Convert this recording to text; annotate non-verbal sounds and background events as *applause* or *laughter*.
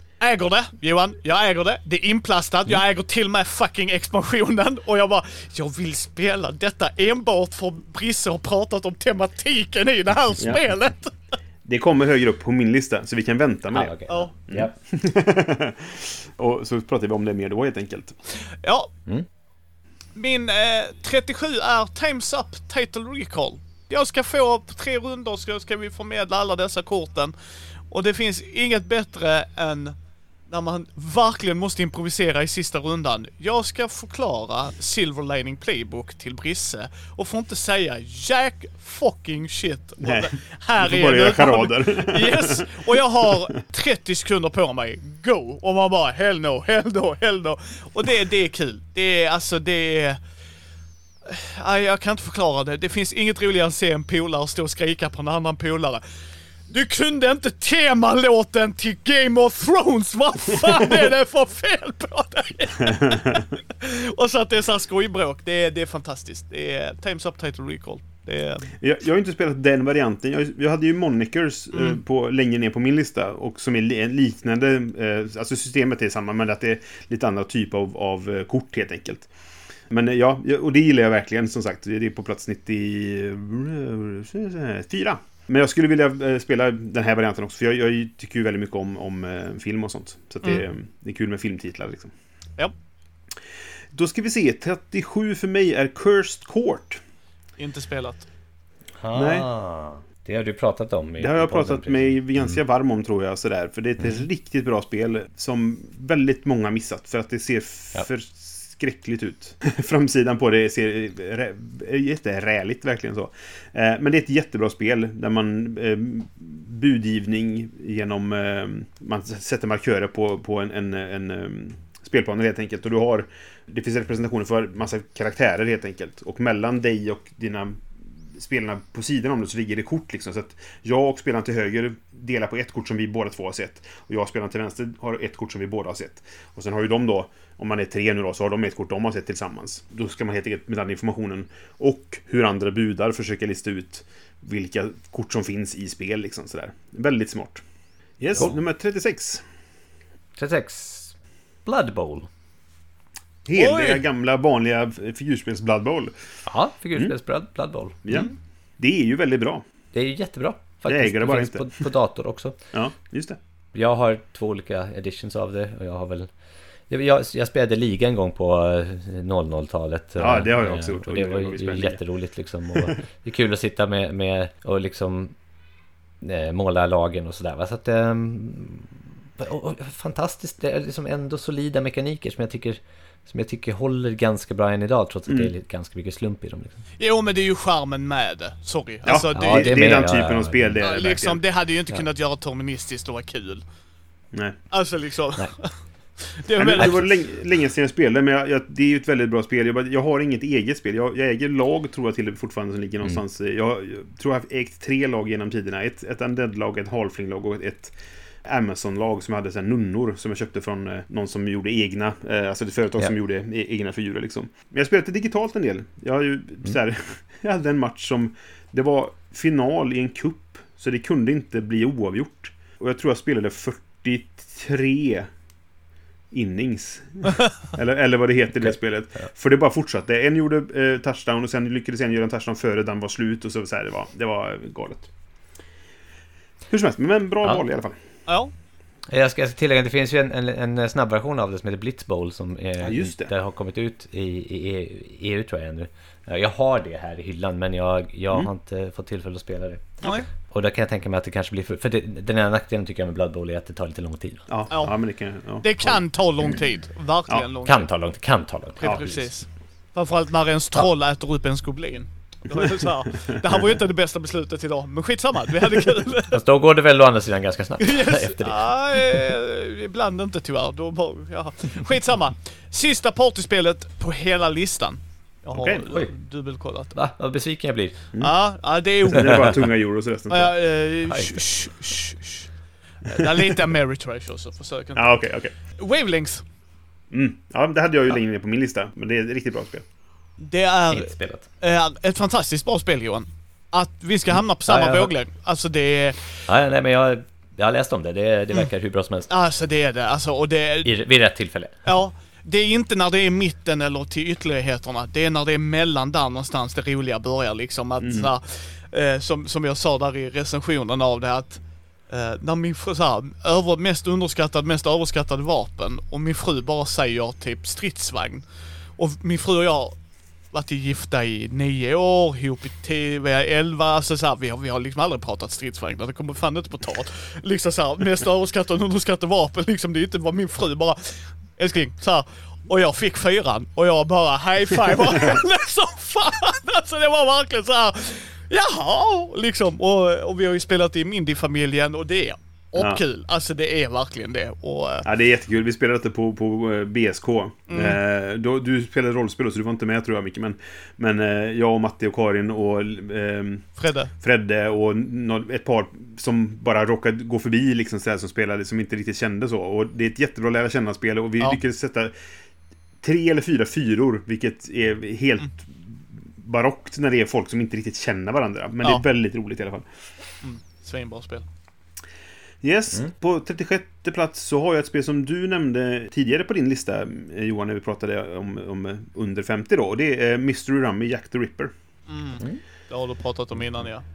Äger det, Johan. Jag äger det. Det är inplastat. Jag äger till och med fucking expansionen. Och jag bara, jag vill spela detta enbart för Brisse har pratat om tematiken i det här spelet. Det kommer högre upp på min lista, så vi kan vänta med Ah, det. okej. Ja. Ja. *laughs* Och så pratar vi om det mer då helt enkelt. Ja. Mm. Min eh, 37 är Times Up Total Recall. Jag ska få på tre rundor ska, ska vi förmedla alla dessa korten. Och det finns inget bättre än när man verkligen måste improvisera i sista rundan. Jag ska förklara Silver Lining Playbook till Brisse och får inte säga jack fucking shit. Nej. Här är det. charader. *laughs* Yes! Och jag har 30 sekunder på mig. Go! Och man bara hell no, hell no, hell no. Och det, det är kul. Det är alltså det är... Nej, jag kan inte förklara det. Det finns inget roligare än att se en polare stå och skrika på en annan polare. Du kunde inte temalåten till Game of Thrones, vad fan är det för fel på dig? *laughs* och så att det är så här skojbråk, det är, det är fantastiskt. Det är Times Up Title Recall. Det är... Jag, jag har inte spelat den varianten. Jag, jag hade ju Monikers eh, Mm. på, längre ner på min lista. Och som är li- liknande. Eh, alltså systemet är samma, men att det är lite andra typ av, av eh, kort helt enkelt. Men ja, och det gillar jag verkligen som sagt. Det är på plats 94. Men jag skulle vilja eh, spela den här varianten också, för jag, jag tycker ju väldigt mycket om, om eh, film och sånt. Så att det, Mm. det är kul med filmtitlar liksom. Ja, Då ska vi se, 37 för mig är Cursed Court. inte spelat. Nej. Ah, det har du pratat om i Det har jag podden, pratat mig ganska varm om tror jag, sådär. För det är ett riktigt bra spel som väldigt många missat. För att det ser Ja förskräckligt ut. *laughs* Framsidan på det ser jätteräligt verkligen så. Eh, men det är ett jättebra spel där man eh, budgivning genom... Eh, man sätter markörer på, på en, en, en spelplan helt enkelt. Och du har... Det finns representationer för massa karaktärer helt enkelt. Och mellan dig och dina spelarna på sidan om det så ligger det kort liksom. Så att jag och spelaren till höger delar på ett kort som vi båda två har sett. Och jag och spelaren till vänster har ett kort som vi båda har sett. Och sen har ju de då, om man är tre nu då, så har de ett kort de har sett tillsammans. Då ska man helt enkelt med den informationen och hur andra budar försöka lista ut vilka kort som finns i spel liksom sådär. Väldigt smart. Yes, Cool. nummer 36. 36. Blood Bowl. Heliga Oj! gamla vanliga figurspels Blood Bowl. Ja, figurspels Blood, Blood Bowl. Ja. Det är ju väldigt bra. Det är ju jättebra. Jag äger det bara finns inte. På, på dator också. *laughs* Ja, just det. Jag har två olika editions av det och jag har väl jag, jag, spelade liga en gång på eh, 00-talet. Ja, det har jag eh, också gjort. Och det var ju jätteroligt liksom. Och det är kul att sitta med, med och liksom eh, måla lagen och sådär. Så att, ehm, och, och, fantastiskt. Det är liksom ändå solida mekaniker som jag tycker som jag tycker håller ganska bra än idag trots att Mm. det är lite- ganska mycket slump i dem. Liksom. Jo men det är ju charmen med det. Sorry. Ja, Alltså, det, ja, det, det det, är med, den typen ja, av spel det är liksom, det hade ju inte Ja. kunnat göra terministiskt och vara kul. Nej. Alltså liksom. Nej. *laughs* det är Nej, men det var länge, länge sedan jag spelade, men jag, jag, det är ju ett väldigt bra spel. Jag, bara, jag har inget eget spel. Jag, jag äger lag, tror jag, till fortfarande som ligger någonstans. Jag, jag tror jag har ägt tre lag genom tiderna. Ett, ett Undead-lag, ett Halfling-lag och ett Amazon-lag som jag hade sen nunnor som jag köpte från eh, någon som gjorde egna, eh, alltså ett företag Ja. som gjorde e egna figurer liksom. Men jag det digitalt en del. Jag har ju så här, *laughs* jag hade en match som, det var final i en kupp så det kunde inte bli oavgjort. Och jag tror jag spelade 43 innings. *laughs* eller, eller vad det heter i det spelet. För det bara fortsatte. En gjorde eh, touchdown och sen lyckades en göra en touchdown före den var slut och så, så här, det var, det var galet. Hur som helst, men bra Ja. val i alla fall. Ja. Jag ska tillägga att det finns ju en, en, en snabbversion av det som heter Blitz Bowl som är, Ja, just det. har kommit ut i, i EU tror jag ännu. Ja, Jag har det här i hyllan men jag, jag Mm. har inte fått tillfälle att spela det. Nej. Och där kan jag tänka mig att det kanske blir för... För det, den ena nackdelen tycker jag med Blood Bowl är att det tar lite lång tid. Ja, Ja. ja. men det kan... Ja. Det kan ta lång tid. Verkligen Ja, lång Kan tid. ta lång tid, kan ta lång tid. Ja, precis. Framförallt när ens troll äter upp ens goblin. Det, så här. det här var ju inte det bästa beslutet idag, men skitsamma, vi hade kul. Fast då går det väl å andra sidan ganska snabbt *laughs* Yes. *laughs* efter det. Eh, ibland inte tyvärr. Då bara, ja. Skitsamma. Sista partyspelet på hela listan. Jag har Okej, oj. dubbelkollat. Va? Vad besviken jag blir. Ja, ja, det är Sen är det bara tunga euros resten. Ja, eh, sh, sh, sh. Det är lite Ameritrash också, försök inte. ja okej, okej. Wavelengths. Mm. Ja, det hade jag ju längre ner på min lista. Men det är ett riktigt bra spel. Det är, är ett fantastiskt bra spel Johan. Att vi ska hamna på samma Ja, våglängd. Alltså det är, Ja, nej men jag, jag har läst om det. Det, det verkar hur bra som helst. alltså det är det. Alltså, och det är, I, vid rätt tillfälle. ja. Det är inte när det är mitten eller till ytterligheterna. Det är när det är mellan där någonstans det roliga börjar liksom. Att så här, eh, som, som jag sa där i recensionen av det att eh, när min fru, så här, över, mest underskattad, mest överskattade vapen och min fru bara säger typ stridsvagn. Och min fru och jag varit gifta i nio år, ihop i tio, vi är elva, alltså så här, vi, har, vi har liksom aldrig pratat stridsvagnar, det kommer fan inte på tal. Liksom så här, mest överskattade och underskattade vapen, liksom det är inte vad min fru bara, älskling, så här. Och jag fick fyran och jag bara high five och henne som fan! Alltså det var verkligen så här. Jaha, liksom. Och, och vi har ju spelat i Mindy-familjen och det är Ja. kul. Alltså det är verkligen det. Och, eh, Ja, det är jättekul. Vi spelade detta på, på eh, BSK. Mm. Eh, då, du spelade rollspel så du var inte med tror jag Micke. Men, men eh, jag och Matti och Karin och eh, Fredde. Fredde och nå- ett par som bara råkade gå förbi liksom så här, som spelade som inte riktigt kände så. Och det är ett jättebra lära känna-spel och vi Ja. lyckades sätta tre eller fyra fyror, vilket är helt Mm. barockt när det är folk som inte riktigt känner varandra. Men det Ja. är väldigt roligt i alla fall. Svinbra spel. Yes, på 36 plats så har jag ett spel som du nämnde tidigare på din lista eh, Johan, när vi pratade om, om eh, under 50 då. Och det är Mystery Rummy Jack the Ripper. Det har du pratat om innan ja.